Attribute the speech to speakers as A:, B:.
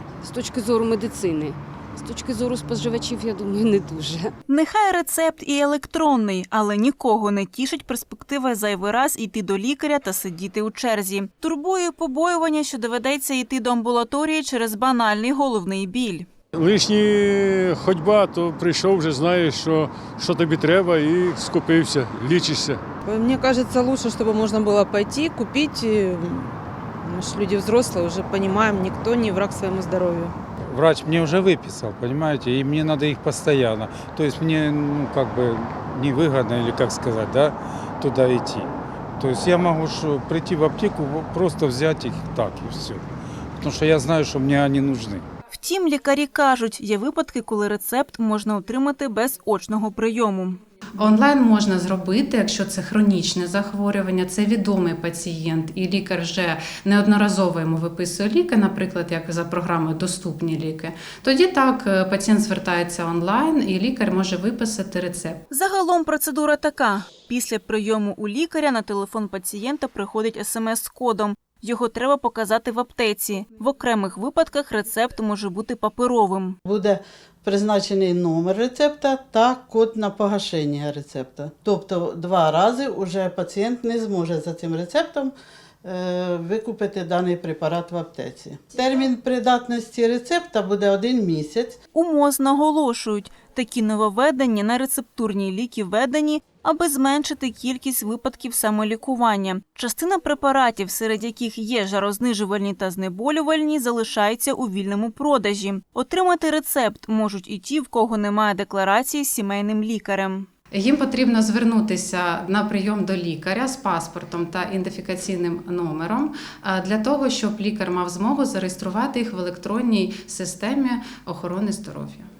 A: з точки зору медицини. З точки зору споживачів, я думаю, не дуже.
B: Нехай рецепт і електронний, але нікого не тішить перспектива зайвий раз йти до лікаря та сидіти у черзі. Турбує побоювання, що доведеться йти до амбулаторії через банальний головний біль.
C: Лишні ходьба, то прийшов, вже знаєш, що що тобі треба, і скупився, лічишся.
D: Мені кажется, лучше, щоб можна було пойти, купити. Люди взрослые уже понимаем, никто не враг своєму здоров'ю
E: врач мне уже выписал, понимаете, и мне надо их постоянно. То есть мне, ну, как бы невыгодно, или как сказать, да, туда идти. То есть я могу прийти в аптеку, просто взять их так и все. Потому что я знаю, что мне они нужны.
B: Втім, лікарі кажуть, є випадки, коли рецепт можна отримати без очного прийому.
F: Онлайн можна зробити, якщо це хронічне захворювання, це відомий пацієнт, і лікар вже неодноразово йому виписує ліки, наприклад, як за програмою Доступні ліки. Тоді так е, пацієнт звертається онлайн, і лікар може виписати рецепт.
B: Загалом процедура така: після прийому у лікаря на телефон пацієнта приходить смс з кодом. Його треба показати в аптеці. В окремих випадках рецепт може бути паперовим.
G: Буде призначений номер рецепта та код на погашення рецепта. Тобто два рази вже пацієнт не зможе за цим рецептом викупити даний препарат в аптеці. Термін придатності рецепта буде один місяць.
B: У МОЗ наголошують, такі нововведення на рецептурні ліки введені, аби зменшити кількість випадків самолікування. Частина препаратів, серед яких є жарознижувальні та знеболювальні, залишається у вільному продажі. Отримати рецепт можуть і ті, в кого немає декларації з сімейним лікарем.
F: Їм потрібно звернутися на прийом до лікаря з паспортом та ідентифікаційним номером для того, щоб лікар мав змогу зареєструвати їх в електронній системі охорони здоров'я.